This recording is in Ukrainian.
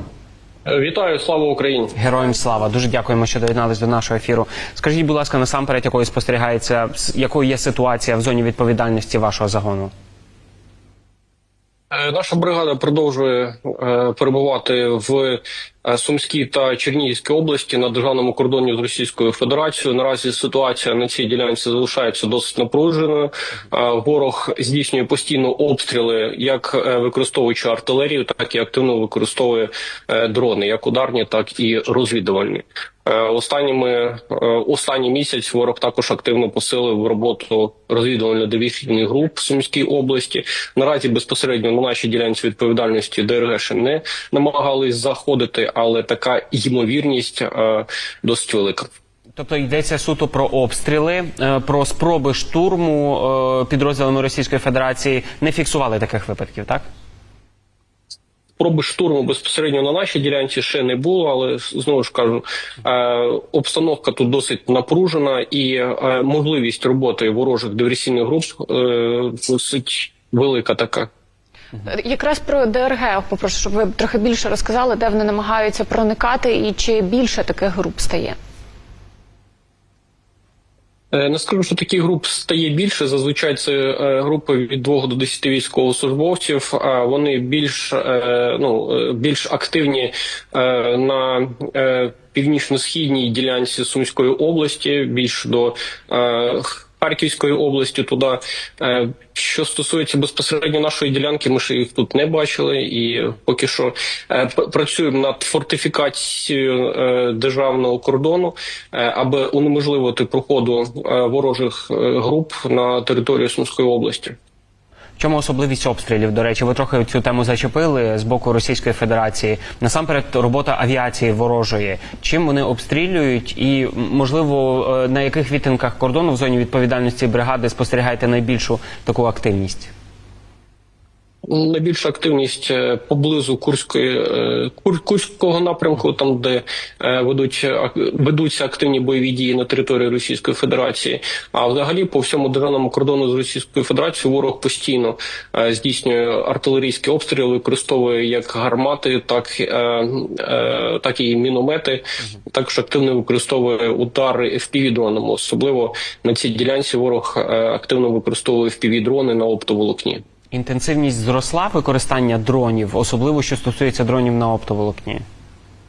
Вітаю, слава Україні! Героям слава. Дуже дякуємо, що доєднались до нашого ефіру. Скажіть, будь ласка, насамперед, якою спостерігається, якою є ситуація в зоні відповідальності вашого загону? Е, Наша бригада продовжує е, перебувати в Сумській та Чернігівській області на державному кордоні з Російською Федерацією. Наразі ситуація на цій ділянці залишається досить напруженою. Е, Ворог здійснює постійно обстріли, як е, використовуючи артилерію, так і активно використовує е, дрони, як ударні, так і розвідувальні. Е, Останніми е, останній місяць ворог також активно посилив роботу розвідувально-диверсійних груп в Сумській області. Наразі безпосередньо на нашій ділянці відповідальності ДРГ ще не намагались заходити, але така ймовірність е, досить велика. Тобто йдеться суто про обстріли, е, про спроби штурму е, підрозділами Російської Федерації. Не фіксували таких випадків, так? Спроби штурму безпосередньо на нашій ділянці ще не було, але знову ж кажу, обстановка тут досить напружена, і можливість роботи ворожих диверсійних груп досить велика така. Якраз про ДРГ попрошу, щоб ви трохи більше розказали, де вони намагаються проникати і чи більше таких груп стає. Е, Не скажу, що таких груп стає більше. Зазвичай це е, групи від 2 до 10 військовослужбовців. А вони більш е, ну більш активні на північно-східній ділянці Сумської області, більш до Харківської області. Туди Е, що стосується безпосередньо нашої ділянки, ми ще їх тут не бачили, і поки що е, працюємо над фортифікацією е, державного кордону, аби унеможливити проходу ворожих груп на територію Сумської області. Чому особливість обстрілів? До речі, ви трохи цю тему зачепили з боку Російської Федерації. Насамперед, робота авіації ворожої. Чим вони обстрілюють, і можливо е, на яких відтинках кордону в зоні відповідальності бригади спостерігаєте найбільшу таку активність? Найбільша активність е, поблизу Курської е, Курського напрямку, там де е, ведуть ведуться активні бойові дії на території Російської Федерації. А взагалі по всьому державному кордону з Російською Федерацією ворог постійно здійснює артилерійські обстріли, використовує як гармати, так, так і міномети. Також активно використовує удари fpv дронами Особливо на цій ділянці ворог активно використовує fpv дрони на оптоволокні. Інтенсивність зросла використання дронів, особливо що стосується дронів на оптоволокні.